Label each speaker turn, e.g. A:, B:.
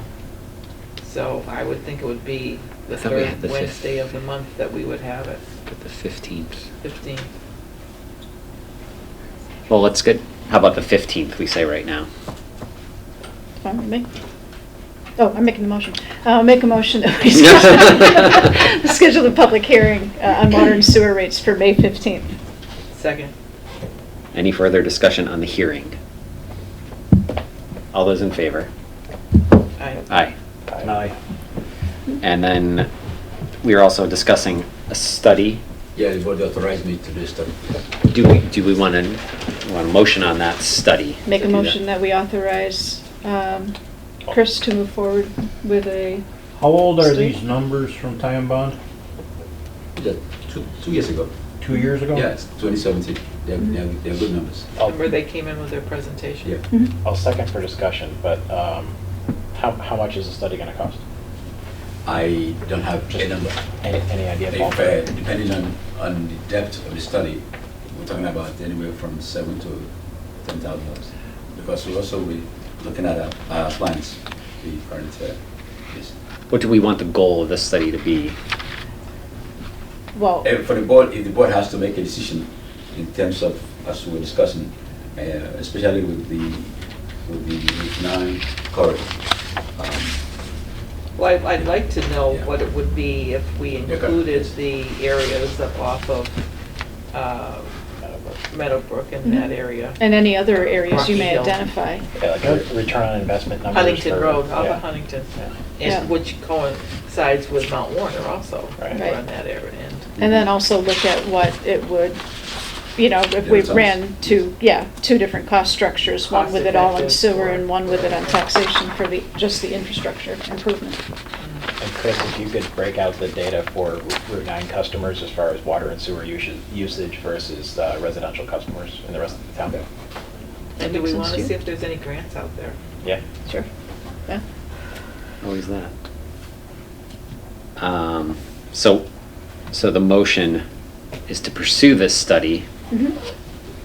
A: So I would think it would be the
B: I thought we
A: third
B: had the fifth.
A: Wednesday of the month that we would have it,
B: But the 15th.
A: 15th.
B: Well, let's get, how about the 15th, we say right now?
C: Fine with me. Oh, I'm making the motion. I'll make a motion that we schedule- schedule the public hearing uh, on water and sewer rates for May 15th.
A: Second.
B: Any further discussion on the hearing? All those in favor?
A: I-
B: Aye.
D: Aye.
B: And then we are also discussing a study.
E: Yeah, the board authorized me to do stuff.
B: Do we, do we want to, want a motion on that study?
C: Make
B: to
C: a
B: do
C: motion that we authorize um, Chris to move forward with a,
D: How old are
C: Steve?
D: these numbers from Time Bond?
E: Yeah, two, two years ago.
D: Two years ago?
E: Yeah, it's 2017. They're, they're, they're good numbers.
F: I'll-
A: Remember they came in with their presentation?
E: Yeah.
C: Mhm.
F: I'll second for discussion, but um, how, how much is the study gonna cost?
E: I don't have a number.
F: Any, any idea?
E: If,
F: Paul?
E: uh, depending on, on the depth of the study, we're talking about anywhere from seven to ten thousand dollars. Because we also we looking at our, our plans, the current, uh, yes.
B: What do we want the goal of this study to be?
C: well,
E: Eh, For the board, if the board has to make a decision in terms of, as we were discussing, uh, especially with the, with the Route nine corridor. um,
A: Well, I'd- I'd like to know
E: Yeah.
A: what it would be if we
E: Okay.
A: included the areas up off of uh, Meadowbrook and that area.
C: Mm-hmm. and any other areas you may
A: Rocky Hill.
C: identify.
F: Yeah, Uh, like a return on investment numbers.
A: Huntington
F: for-
A: Road, off
F: yeah.
A: of Huntington,
C: Yeah.
A: and which coincides with Mount Warner also,
F: Right.
A: around that area. And
C: And then also look at what it would, you know, if we
E: Yeah, sounds-
C: ran two, yeah, two different cost structures, one with it all on
A: Cost-effective
C: sewer
A: for-
C: and one with it on taxation for the, just the infrastructure improvement.
F: And Chris, if you could break out the data for Route 9 customers as far as water and sewer usu- usage versus uh, residential customers in the rest of the town?
A: And do
C: makes
A: we
C: sense
A: want
C: to
A: to
C: you?
A: see if there's any grants out there?
F: Yeah?
C: Sure. Yeah.
B: Always that. Um, so, so the motion is to pursue this study
C: Mhm.